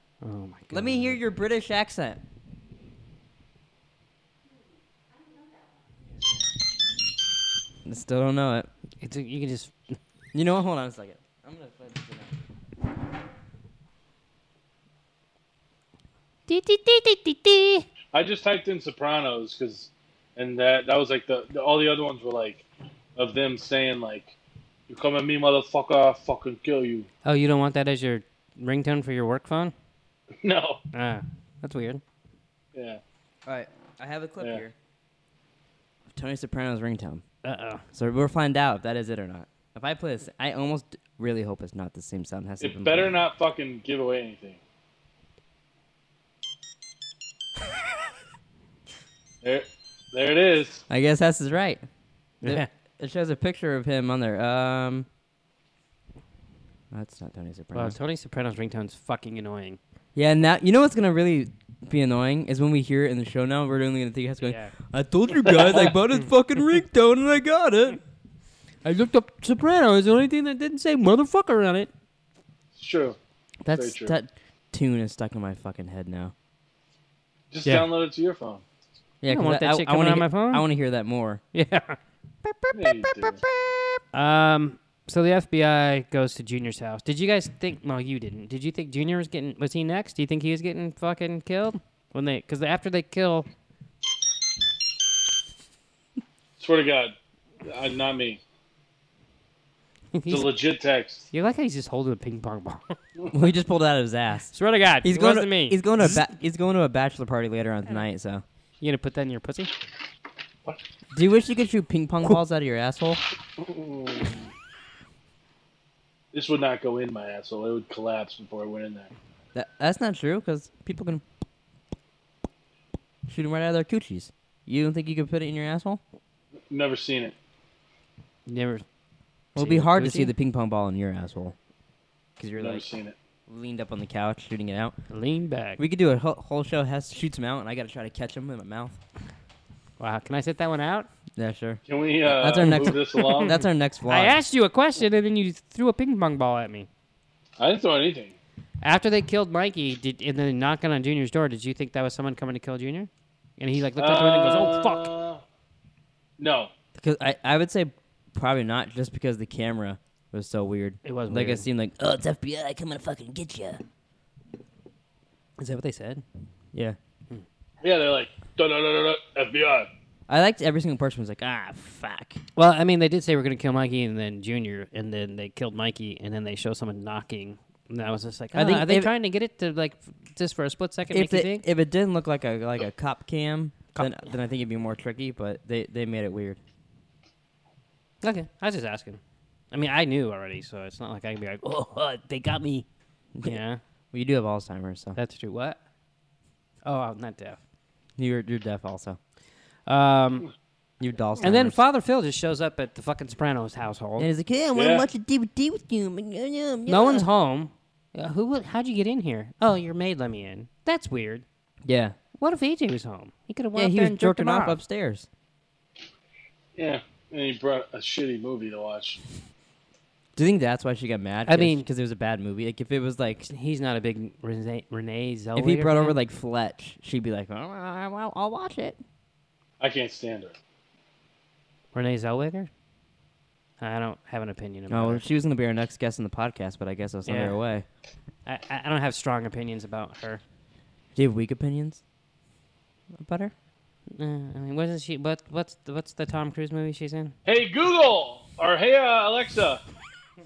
Oh my god. let me hear your British accent. I still don't know it. It's a, you can just. You know what? Hold on a second. I'm gonna play this. again. I just typed in Sopranos because, and that that was like the, the all the other ones were like, of them saying like, "You come at me, motherfucker, I'll fucking kill you." Oh, you don't want that as your ringtone for your work phone? No. Ah, that's weird. Yeah. All right, I have a clip Yeah. here. Of Tony Soprano's ringtone. Uh oh. So we'll find out if that is it or not. If I play this, I almost really hope it's not the same sound. It has to It have been better played. not fucking give away anything. there, there it is. I guess Hess is right. Yeah. It, it shows a picture of him on there. Um, that's not Tony Soprano. Wow, Tony Soprano's ringtone's fucking annoying. Yeah, now you know what's gonna really be annoying is when we hear it in the show. Now we're only gonna think it's going. Yeah. I told you guys I bought his fucking ringtone and I got it. I looked up Soprano. It's the only thing that didn't say motherfucker on it. It's true. Very That's true. that tune is stuck in my fucking head now. Just Yeah. download it to your phone. Yeah, I don't 'cause want that shit coming wanna on my hear- phone. I want to hear that more. Yeah. Yeah, you do. Um. So the FBI goes to Junior's house. Did you guys think? Well, you didn't. Did you think Junior was getting? Was he next? Do you think he was getting fucking killed when they? Because after they kill, Swear to God, uh, not me. It's a he's, legit text. you like how he's just holding a ping pong ball. well, he just pulled it out of his ass. Swear to God, He's it going wasn't to me. He's going to a ba- he's going to a bachelor party later on tonight. So, You gonna put that in your pussy? do you wish you could shoot ping pong balls out of your asshole? This would not go in my asshole. It would collapse before it went in there. That, that's not true because people can shoot them right out of their coochies. You don't think you could put it in your asshole? Never seen it. Never. Well, it'd See be the hard to coochie? see the ping pong ball in your asshole because you're Never like seen it. leaned up on the couch shooting it out. Lean back. We could do a whole, whole show. Hess shoots him out, and I gotta try to catch him in my mouth. wow. Can I set that one out? Yeah, sure. Can we uh, That's our next- move this along? That's our next vlog. Hmm. I asked you a question and then you threw a ping pong ball at me. I didn't throw anything. After they killed Mikey, did and then knocking on Junior's door, did you think that was someone coming to kill Junior? And he like looked up and goes, "Oh fuck." Uh, No. Because I, I would say probably not, just because the camera was so weird. It was like weird. it seemed like oh it's FBI coming to fucking get you. Is that what they said? Yeah, Yeah, they're like, da da da da da, FBI. I liked every single person was like ah fuck. Well, I mean, they did say we're going to kill Mikey and then Junior, and then they killed Mikey, and then they show someone knocking. And I was just like, I I think think are they if- trying to get it to like f- just for a split second If make you it, think? if it didn't look like a like a cop cam, Cop- then then I think it'd be more tricky. But they they made it weird. okay, I was just asking. I mean, I knew already, so it's not like I can be like, oh, they got me. Yeah, Well, you do have Alzheimer's, so that's true. What? Oh, I'm not deaf. you're you're deaf also. Um, You have Alzheimer's. and then Father Phil just shows up at the fucking Sopranos household. and he's like, yeah, I want to Yeah. watch a DVD with you. I'm like, "Yeah, yeah, No yeah." one's home. Uh, who? would- How'd you get in here? Oh, your maid let me in. That's weird. Yeah. What if AJ was home? He could have went Yeah, up he there was and jerked him jerking off off. upstairs. Yeah, and he brought a shitty movie to watch. Do you think that's why she got mad? I mean- because it was a bad movie. Like if it was like He's not a big Renee, Renee Zellweger. if he brought over fan. like Fletch, she'd be like, "Oh, I'll, I'll watch it. I can't stand her. Renee Zellweger. I don't have an opinion about Oh, her. she was gonna be our next guest in the podcast, but I guess I was on Yeah. her way. I, I I don't have strong opinions about her. Do you have weak opinions about her? Uh, I mean, wasn't she? What what's the, what's the Tom Cruise movie she's in? Hey Google or Hey uh, Alexa.